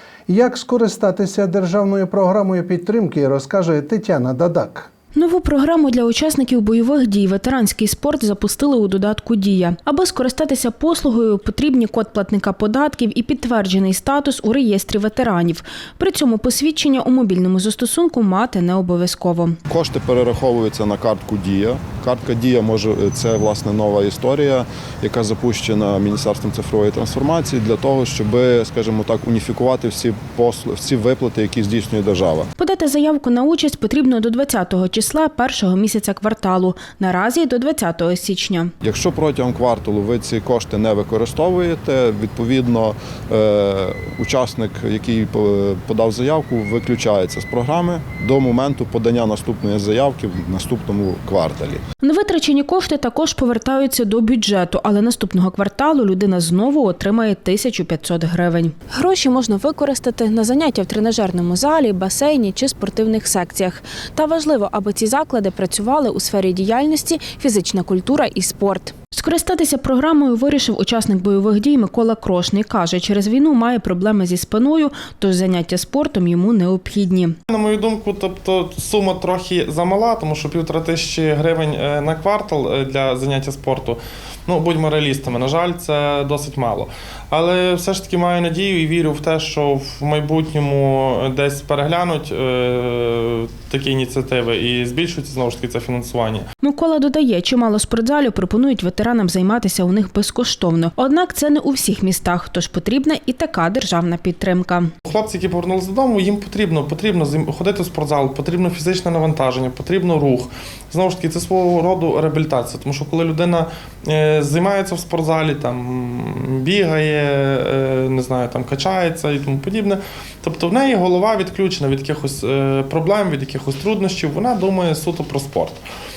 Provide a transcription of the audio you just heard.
Як скористатися державною програмою підтримки, розкаже Тетяна Дадак. Нову програму для учасників бойових дій ветеранський спорт запустили у додатку Дія. Аби скористатися послугою, потрібні код платника податків і підтверджений статус у реєстрі ветеранів. При цьому посвідчення у мобільному застосунку мати не обов'язково. Кошти перераховуються на картку Дія. Картка Дія може це власне нова історія, яка запущена Міністерством цифрової трансформації для того, щоб, скажімо так, уніфікувати всі послуги, всі виплати, які здійснює держава. Подати заявку на участь потрібно до 20-го числа першого місяця кварталу. Наразі до 20 січня. Якщо протягом кварталу ви ці кошти не використовуєте, відповідно е, учасник, який подав заявку, виключається з програми до моменту подання наступної заявки в наступному кварталі. Невитрачені кошти також повертаються до бюджету, але наступного кварталу людина знову отримає 1500 гривень. Гроші можна використати на заняття в тренажерному залі, басейні чи спортивних секціях. Та важливо, аби ці заклади працювали у сфері діяльності фізична культура і спорт. Скористатися програмою вирішив учасник бойових дій Микола Крошний. Каже, через війну має проблеми зі спиною, тож заняття спортом йому необхідні. На мою думку, тобто сума трохи замала, тому що півтора тисячі гривень е, на квартал е, для заняття спорту. Ну, будьмо реалістами, на жаль, це досить мало. Але все ж таки маю надію і вірю в те, що в майбутньому десь переглянуть е, такі ініціативи і збільшується знову ж таки це фінансування. Микола додає, чимало спортзалів пропонують ветеранам займатися у них безкоштовно. Однак це не у всіх містах, тож потрібна і така державна підтримка. Хлопці, які повернулися додому, їм потрібно, потрібно ходити в спортзал, потрібно фізичне навантаження, потрібно рух. Знову ж таки, це свого роду реабілітація. Тому що коли людина е, займається в спортзалі, там бігає, е, не знаю, там качається і тому подібне. Тобто в неї голова відключена від якихось е, проблем, від якихось труднощів, вона думає суто про спорт.